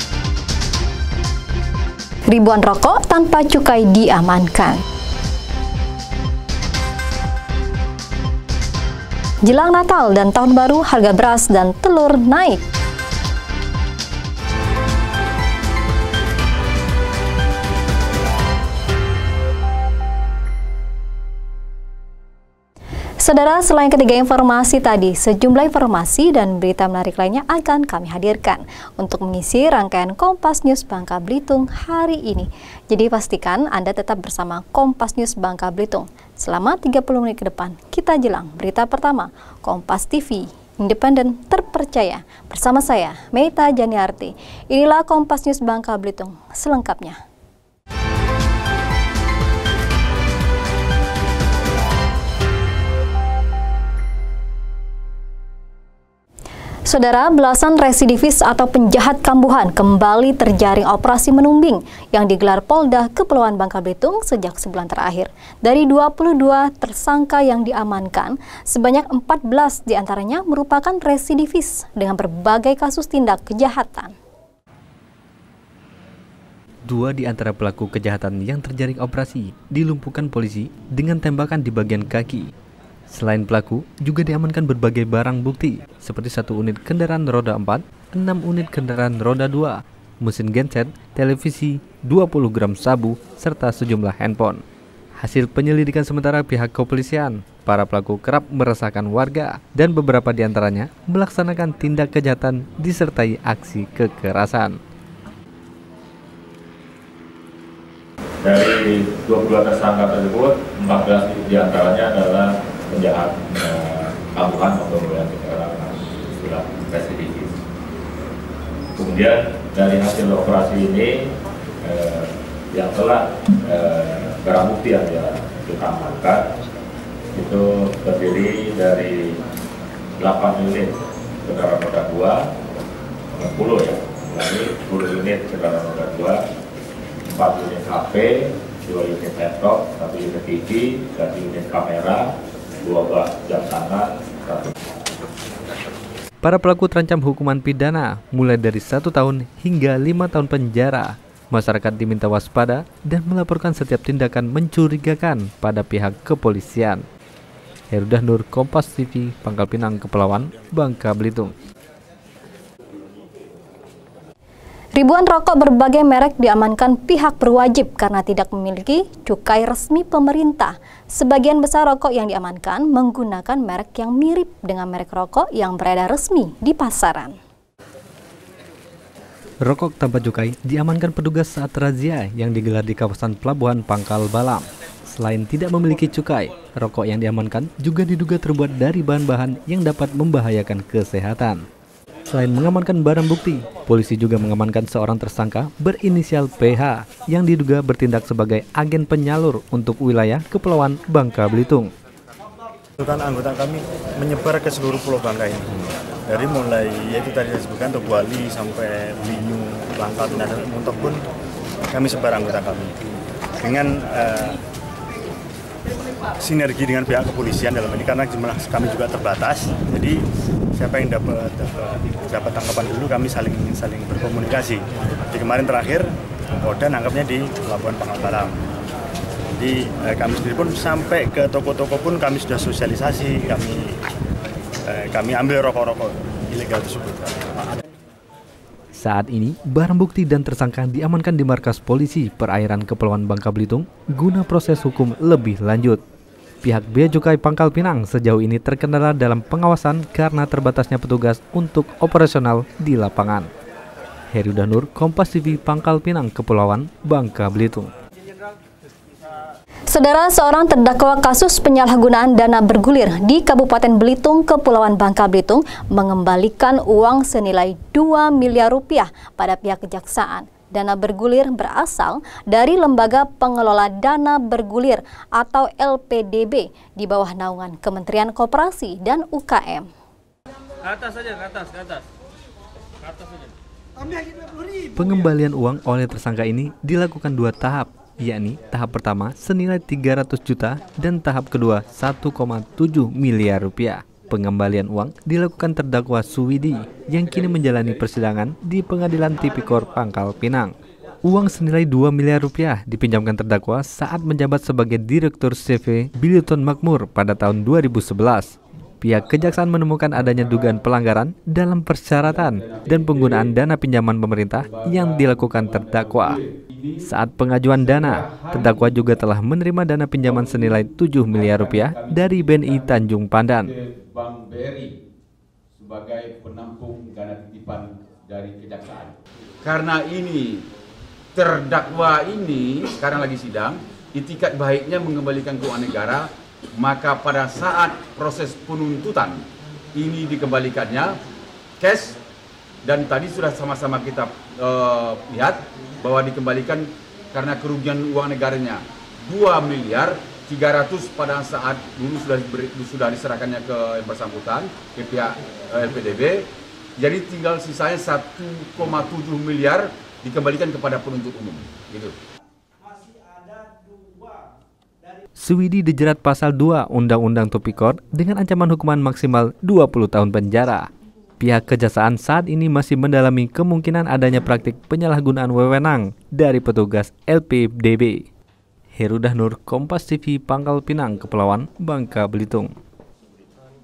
Ribuan rokok tanpa cukai diamankan. Jelang Natal dan Tahun Baru, harga beras dan telur naik. Saudara, selain ketiga informasi tadi, sejumlah informasi dan berita menarik lainnya akan kami hadirkan untuk mengisi rangkaian Kompas News Bangka Belitung hari ini. Jadi pastikan Anda tetap bersama Kompas News Bangka Belitung. Selama 30 menit ke depan, kita jelang berita pertama, Kompas TV, independen, terpercaya. Bersama saya, Meita Janiarti. Inilah Kompas News Bangka Belitung, selengkapnya. Saudara, belasan residivis atau penjahat kambuhan kembali terjaring operasi menumbing yang digelar Polda Kepulauan Bangka Belitung sejak sebulan terakhir. Dari 22 tersangka yang diamankan, sebanyak 14 di antaranya merupakan residivis dengan berbagai kasus tindak kejahatan. Dua di antara pelaku kejahatan yang terjaring operasi dilumpuhkan polisi dengan tembakan di bagian kaki Selain pelaku, juga diamankan berbagai barang bukti seperti satu unit kendaraan roda 4, 6 unit kendaraan roda 2, mesin genset, televisi, 20 gram sabu, serta sejumlah handphone. Hasil penyelidikan sementara pihak kepolisian, para pelaku kerap meresahkan warga dan beberapa di antaranya melaksanakan tindak kejahatan disertai aksi kekerasan. Dari 22 tersangka tersebut, 14 di antaranya adalah penjahat eh, kambuhan atau yang kita istilah residivis. Kemudian dari hasil operasi ini eh, yang telah eh, barang bukti yang ya, kita amankan itu terdiri dari 8 unit kendaraan roda 2, 10 ya, ini 10 unit kendaraan roda 2, 4 unit HP, 2 unit laptop, 1 unit TV, 1 unit kamera, 12 jam tangan. Para pelaku terancam hukuman pidana mulai dari satu tahun hingga lima tahun penjara. Masyarakat diminta waspada dan melaporkan setiap tindakan mencurigakan pada pihak kepolisian. Herudah Nur Kompas TV, Pangkal Pinang, Kepulauan, Bangka Belitung. Ribuan rokok berbagai merek diamankan pihak berwajib karena tidak memiliki cukai resmi pemerintah. Sebagian besar rokok yang diamankan menggunakan merek yang mirip dengan merek rokok yang beredar resmi di pasaran. Rokok tanpa cukai diamankan petugas saat razia yang digelar di kawasan Pelabuhan Pangkal Balam. Selain tidak memiliki cukai, rokok yang diamankan juga diduga terbuat dari bahan-bahan yang dapat membahayakan kesehatan. Selain mengamankan barang bukti, polisi juga mengamankan seorang tersangka berinisial PH yang diduga bertindak sebagai agen penyalur untuk wilayah Kepulauan Bangka Belitung. Bukan anggota kami menyebar ke seluruh Pulau Bangka ini. Dari mulai yaitu tadi disebutkan Wali sampai Binyu, Bangka, dan Muntok pun kami sebar anggota kami. Dengan uh, sinergi dengan pihak kepolisian dalam ini karena jumlah kami juga terbatas. Jadi siapa yang dapat dapat, dapat tangkapan dulu kami saling saling berkomunikasi. Di kemarin terakhir Polda nangkapnya di Pelabuhan Pangkal Balam. Jadi eh, kami sendiri pun sampai ke toko-toko pun kami sudah sosialisasi, kami eh, kami ambil rokok-rokok ilegal tersebut. Saat ini, barang bukti dan tersangka diamankan di markas polisi perairan Kepulauan Bangka Belitung guna proses hukum lebih lanjut. Pihak Bea Cukai Pangkal Pinang sejauh ini terkendala dalam pengawasan karena terbatasnya petugas untuk operasional di lapangan. Heri Danur, Kompas TV Pangkal Pinang, Kepulauan Bangka Belitung. Saudara seorang terdakwa kasus penyalahgunaan dana bergulir di Kabupaten Belitung, Kepulauan Bangka Belitung mengembalikan uang senilai 2 miliar rupiah pada pihak kejaksaan dana bergulir berasal dari Lembaga Pengelola Dana Bergulir atau LPDB di bawah naungan Kementerian Koperasi dan UKM. Ke atas saja, ke atas, ke atas. Ke atas saja. Pengembalian uang oleh tersangka ini dilakukan dua tahap, yakni tahap pertama senilai 300 juta dan tahap kedua 1,7 miliar rupiah. Pengembalian uang dilakukan terdakwa Suwidi yang kini menjalani persidangan di Pengadilan Tipikor Pangkal Pinang. Uang senilai 2 miliar rupiah dipinjamkan terdakwa saat menjabat sebagai Direktur CV Billiton Makmur pada tahun 2011. Pihak kejaksaan menemukan adanya dugaan pelanggaran dalam persyaratan dan penggunaan dana pinjaman pemerintah yang dilakukan terdakwa. Saat pengajuan dana, terdakwa juga telah menerima dana pinjaman senilai 7 miliar rupiah dari BNI Tanjung Pandan. BRI sebagai penampung dana titipan dari kejaksaan. Karena ini terdakwa ini sekarang lagi sidang, itikat baiknya mengembalikan keuangan negara, maka pada saat proses penuntutan ini dikembalikannya cash dan tadi sudah sama-sama kita uh, lihat bahwa dikembalikan karena kerugian uang negaranya 2 miliar 300 pada saat dulu sudah diberi, sudah diserahkannya ke yang bersangkutan ke pihak eh, LPDB jadi tinggal sisanya 1,7 miliar dikembalikan kepada penuntut umum gitu. Suwidi dijerat pasal 2 Undang-Undang Topikor dengan ancaman hukuman maksimal 20 tahun penjara. Pihak kejaksaan saat ini masih mendalami kemungkinan adanya praktik penyalahgunaan wewenang dari petugas LPDB. Herudah Nur, Kompas TV, Pangkal Pinang, Kepulauan Bangka Belitung.